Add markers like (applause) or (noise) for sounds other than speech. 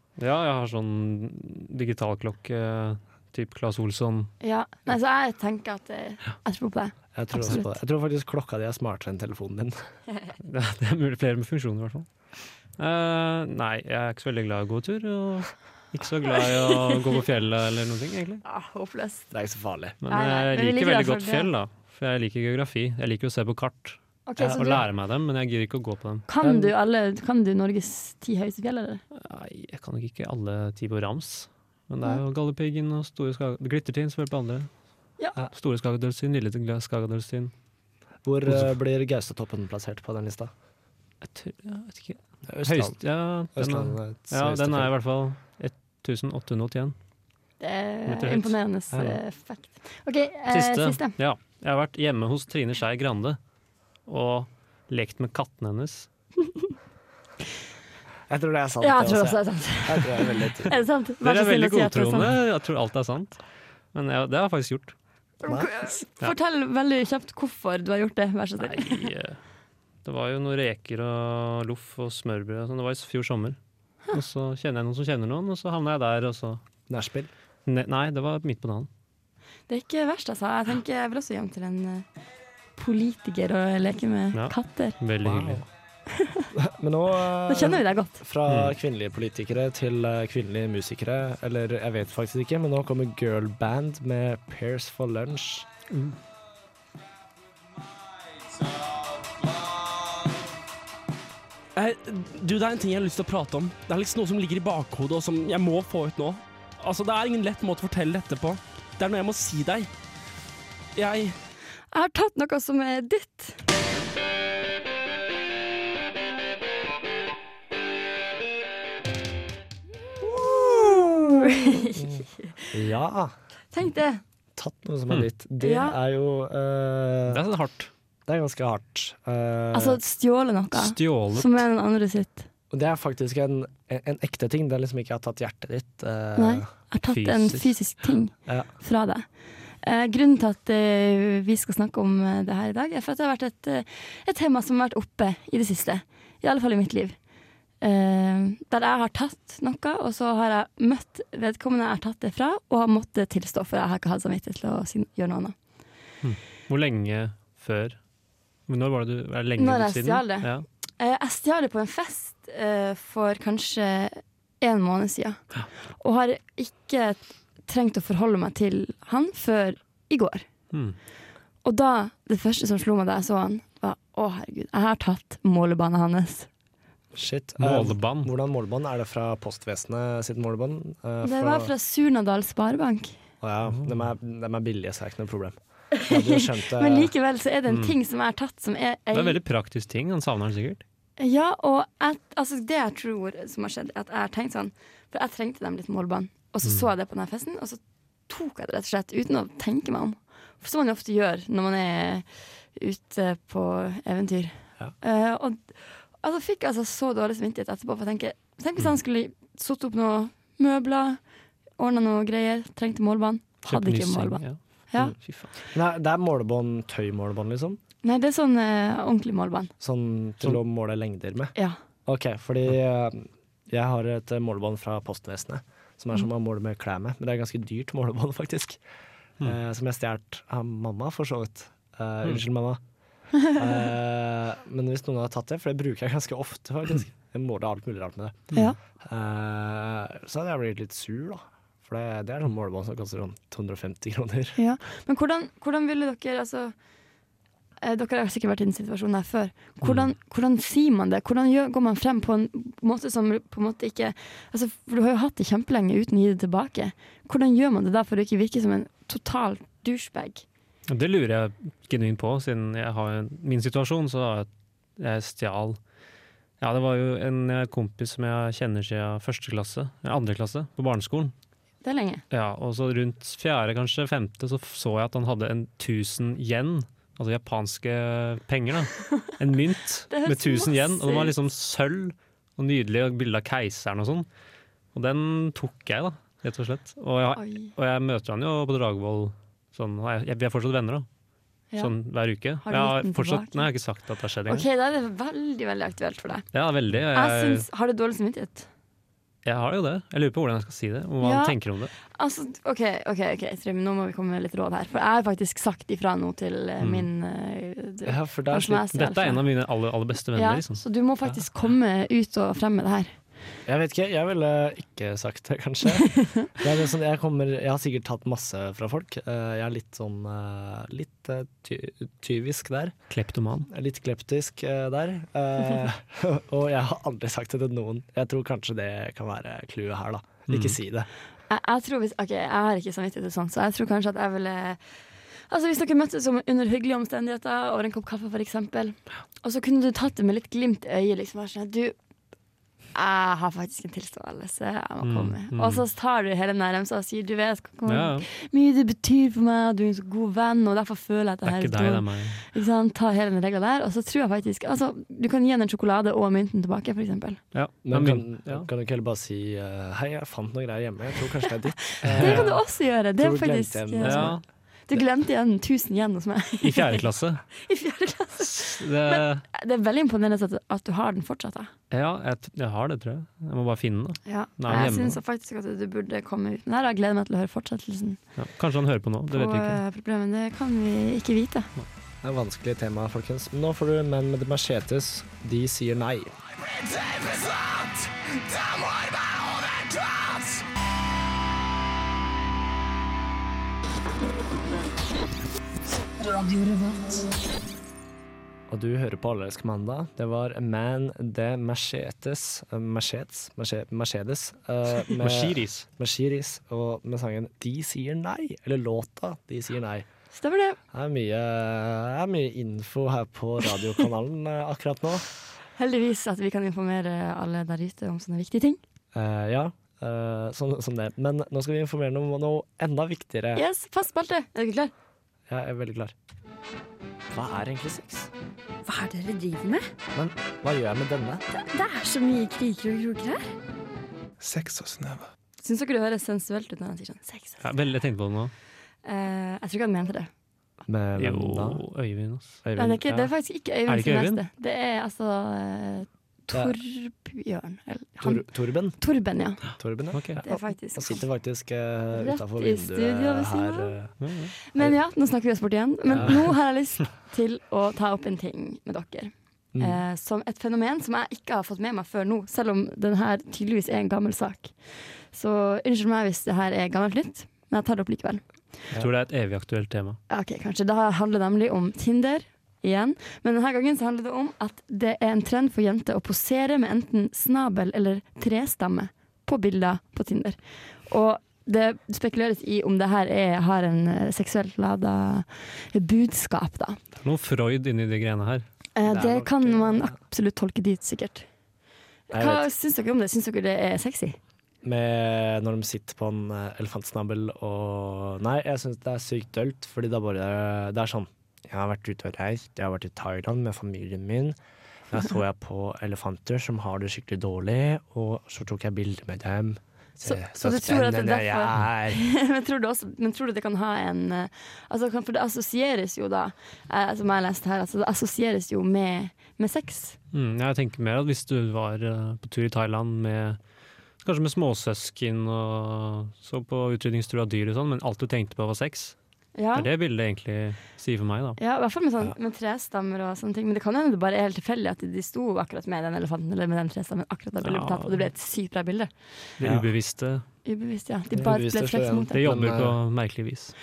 Ja, jeg har sånn digitalklokke, type Claes Olsson. Ja. Nei, så jeg tenker at jeg, jeg tror på det. Jeg tror, også på det. jeg tror faktisk klokka di er smartere enn telefonen din. (laughs) Det det er mulig flere med funksjoner, i hvert fall. Eh, nei, jeg er ikke så veldig glad i å gå tur, og ikke så glad i å (laughs) gå på fjellet eller noen ting, egentlig. Ja, Håpløst. Det er ikke så farlig. Men Nei, nei, jeg men liker veldig godt fjell, da. For jeg liker geografi. Jeg liker å se på kart Okay, jeg, og du, lære meg dem, men jeg gidder ikke å gå på dem. kan du alle Kan du Norges ti høyeste fjell, eller? Nei, jeg kan nok ikke alle ti på rams. Men det er jo Galdhøpiggen og Store Skag... Glittertind, selvfølgelig på andre. Ja. Store Skagadølstind, Lille Skagadølstind. Hvor uh, blir Gaustatoppen plassert på den lista? Jeg tror, jeg vet ikke. Østland. Høyst, ja, den er, ja, den er i hvert fall 1881. Det er imponerende Ja. eh, fact. OK, eh, Siste. siste. Ja. Jeg har vært hjemme hos Trine Skei Grande og lekt med katten hennes. (laughs) Jeg tror det er sant. Ja, jeg tror også. det er sant. Jeg tror det er veldig (laughs) Er det sant? Vær Dere er veldig godtroende. Jeg tror alt er sant. Men jeg, det har jeg faktisk gjort. Fortell veldig kjapt hvorfor du har gjort det, vær så snill. Eh, det var jo noen reker og loff og smørbrød. og sånn. Det var i fjor sommer. Og så kjenner jeg noen som kjenner noen, og så havna jeg der. Og så Nachspiel. ne Nei, det var midt på dagen. Det er ikke verst, altså. Jeg tenker jeg vil også hjem til en eh, politiker og leke med Ja. katter. Veldig Wow. hyggelig. (laughs) Men nå nå kjenner vi deg godt. Fra Mm. kvinnelige politikere til eh, kvinnelige musikere, eller jeg vet faktisk ikke, men nå kommer Girl Band med Pairs for Lunch. Eh, du, Det er en ting jeg har lyst til å prate om. Det er liksom noe som ligger i bakhodet, og som jeg må få ut nå. Altså, Det er ingen lett måte å fortelle dette på. Det er noe jeg må si deg. Jeg Jeg har tatt noe som er ditt. Ja, Tenk det. tatt noe som er Mm. ditt. Det Ja. er jo uh... Det er sånn hardt. Det er ganske hardt. Uh, Altså stjåle noe Stjålet. som er den andre sitt. det er faktisk en, en, en ekte ting. Det er liksom ikke jeg har tatt hjertet ditt. Uh, Nei. Jeg har tatt en Fysisk. fysisk ting (laughs) Ja. fra deg. Uh, grunnen til at vi skal snakke om det her i dag, er for at det har vært et, et tema som har vært oppe i det siste. I alle fall i mitt liv. Der jeg har tatt noe, og så har jeg møtt vedkommende jeg har tatt det fra, og har måttet tilstå, for jeg har ikke hatt samvittighet til å gjøre noe annet. Hvor lenge før? Når var det du Er det lenge Når jeg siden? stjal det. Ja. Eh, jeg stjal det på en fest eh, for kanskje en måned siden. Og har ikke trengt å forholde meg til han før i går. Mm. Og da, det første som slo meg da jeg så han, var å herregud, jeg har tatt målebanen hans. Shit. Eh, Målebånd. hvordan målebånd? Er det fra postvesenet sitt målebånd? Eh, Det var fra Surnadal Sparebank. Å ja, de er, de er billige, så det er ikke noe problem. Det. Men likevel så er det en Mm. ting som jeg har tatt som er Det er en veldig praktisk ting. Han savner den sikkert. Ja, og jeg, altså det jeg tror som har skjedd, er at jeg har tenkt sånn For jeg trengte dem litt målbånd. Og så Mm. så jeg det på denne festen, og så tok jeg det rett og slett uten å tenke meg om. For som man jo ofte gjør når man er ute på eventyr. Ja. Uh, og altså, fikk jeg altså så dårlig samvittighet etterpå. For jeg tenker, tenk hvis han skulle satt opp noen møbler, ordna noen greier, trengte målbånd. Hadde ikke målbånd. Ja. Ja. Mm, Fy faen. Nei, det er målebånd, tøymålebånd, liksom? Nei, det er sånn eh, ordentlig målebånd. Sånn til å måle lengder med? Ja. Ok, fordi eh, jeg har et eh, målebånd fra postvesenet, som er som man måler måle med klær med. Men det er ganske dyrt målebånd, (laughs) faktisk. Mm. Eh, som jeg stjal av mamma, for så vidt. Eh, Mm. Unnskyld, mamma. (laughs) Eh, men hvis noen har tatt det, for det bruker jeg ganske ofte, faktisk. Jeg måler alt mulig rart med det. Ja. Eh, så hadde jeg blitt litt sur, da. For det, det er sånn målebånd som koster sånn 250 kroner. (laughs) Ja, men hvordan, hvordan ville dere altså eh, Dere har sikkert vært i den situasjonen her før. Hvordan, hvordan sier man det? Hvordan gjør, går man frem på en måte som på en måte ikke altså, For du har jo hatt det kjempelenge uten å gi det tilbake. Hvordan gjør man det da for å ikke virke som en total douchebag? Det lurer jeg genuint på, siden jeg har min situasjon, så har jeg, jeg stjal Ja, det var jo en kompis som jeg kjenner siden første klasse, andre klasse, på barneskolen. Det er lenge. Ja, og så rundt fjerde, kanskje femte, så så jeg at han hadde en 1000 yen. Altså japanske penger, da. (laughs) En mynt med 1000 yen. Og den var liksom sølv og nydelig, og bilde av keiseren og sånn. Og den tok jeg, da, rett og slett. Og jeg, og jeg møter han jo på Dragvoll sånn, jeg, Vi er fortsatt venner, da. Ja. Sånn hver uke. Har du Jeg har fortsatt, nei, jeg har ikke sagt at det har skjedd OK, Okay, da er det veldig, veldig aktuelt for deg. Ja, veldig. Jeg Jeg, synes, Har du dårlig samvittighet? Jeg har jo det. Jeg lurer på hvordan jeg skal si det, hva Ja. tenker om det. Altså, OK, ok, ok, Trym, nå må vi komme med litt råd her. For jeg har faktisk sagt ifra nå til eh, Mm. min du, Ja, for det er stjeler Dette er en av mine aller, aller beste venner. ja, liksom. Så du må faktisk komme ut og fremme det her. Jeg vet ikke, jeg ville ikke sagt det, kanskje. (laughs) Det er litt sånn, jeg, kommer, jeg har sikkert tatt masse fra folk. Eh, Jeg er litt sånn eh, litt eh, ty tyvisk der. Kleptoman. Litt kleptisk der. Eh, (laughs) og jeg har aldri sagt det til noen. Jeg tror kanskje det kan være clouet her, da. Ikke Mm. si det. Jeg, jeg tror hvis, ok, jeg har ikke samvittighet til sånt, så jeg tror kanskje at jeg ville Altså Hvis dere møttes under hyggelige omstendigheter over en kopp kaffe, f.eks., og så kunne du tatt det med litt glimt i øyet. Liksom, sånn at du, jeg har faktisk en tilståelse jeg må komme med. mm. Og så tar du hele den remsa og sier du vet hvor Ja, ja. mye det betyr for meg, og du er en så god venn, og derfor føler jeg at Det er det ikke deg, det er meg. Ikke sant? Ta hele den regla der. Og så tror jeg faktisk altså, Du kan gi henne en sjokolade og mynten tilbake, f.eks. Ja. Men Ja, kan, ja. kan du ikke heller bare si eh, Hei, jeg fant noe greier hjemme. Jeg tror kanskje det er ditt. (laughs) Det kan du også gjøre. Det er faktisk Ja, Du glemte igjen 1000 igjen hos meg I fjerde klasse. (laughs) i fjerde klasse. Det, Det er veldig imponerende at, at du har den fortsatt. Da. ja, jeg, jeg har det, tror jeg. Jeg må bare finne den. Ja. Den Jeg syns faktisk at du burde komme ut med den. Jeg gleder meg til å høre fortsettelsen Ja. Kanskje han hører på nå, det vet vi ikke. eh, problemet. Det kan vi ikke vite. Det er et vanskelig tema, folkens. Men nå får du menn med det machetes. De sier nei. Og du hører på Allersk mandag. Det var Man de Machetes eh, Machetes? Mache- Mercedes. Uh, med- Mashiris. Mashiris. Og med sangen De sier nei. Eller låta De sier nei. Stemmer det. Det er mye, det er mye info her på radiokanalen eh, akkurat nå. Heldigvis at vi kan informere alle der ute om sånne viktige ting. Uh, ja, eh, sånn som det. Men nå skal vi informere om noe enda viktigere. Yes, Fast spalte. Er du klar? Jeg er veldig klar. Hva er egentlig sex? Hva er det dere driver med? Men hva gjør jeg med denne? Det er så mye kriker og kroker her. Sex og snøve. Syns dere det høres sensuelt ut når han sier sånn sex? Ja, veldig tenkt på det nå. Uh, jeg tror ikke han mente det. Med Jo? Øyvind, ass. Det, er ikke, det er faktisk ikke Øyvind Er det ikke sin Øyvind? neste. Det er altså eh, Torbjørn. Eller, Tor Torben? Torben, ja. Torben, ja. Ok. Det er faktisk Han sitter faktisk uh, utafor vinduet studio her. eh. Ja. Men ja, nå snakker vi oss bort igjen. Men Ja. nå har jeg lyst til å ta opp en ting med dere. Mm. Eh, som et fenomen som jeg ikke har fått med meg før nå, selv om den her tydeligvis er en gammel sak. Så unnskyld meg hvis det her er gammelt nytt, men jeg tar det opp likevel. Jeg tror det er et evig aktuelt tema. Ok, kanskje. Det handler nemlig om Tinder igjen. Men denne gangen så handler det om at det er en trend for jenter å posere med enten snabel eller trestamme på bilder på Tinder. Og det spekuleres i om det her er, har en eh, seksuelt lada budskap, da. Det er noe Freud inni de greiene her. Eh, Det det nok, kan man eh, absolutt tolke dit, sikkert. Hva syns dere om det? Syns dere det er sexy? med når de sitter på en eh, elefantsnabel og Nei, jeg syns det er sykt dølt, fordi det er bare Det er sånn Jeg har vært ute og reist, jeg har vært i Thailand med familien min. Da så jeg på elefanter som har det skikkelig dårlig, og så tok jeg bilde med dem. Så- så, så du tror at det er spennende jeg er. (laughs) men, tror du også, men tror du det kan ha en eh, altså, For det assosieres jo da, eh, som jeg har lest her, altså, det assosieres jo med, med sex. Mm, jeg tenker mer at hvis du var eh, på tur i Thailand med Kanskje med småsøsken og så på utrydningstrua dyr og sånn, men alt du tenkte på var sex. Ja. Det er det bildet egentlig sier for meg, da. Ja, i hvert fall med, sånn, med trestammer og sånne ting. Men det kan hende det bare er helt tilfeldig at de sto akkurat med den elefanten eller med den trestammen akkurat da bildet ble tatt, og det ble et sykt bra bilde. Det ubevisste. Ubevisst, ja. De Det bare ble fleks mot Det det. jobber Men, på eh, merkelig vis.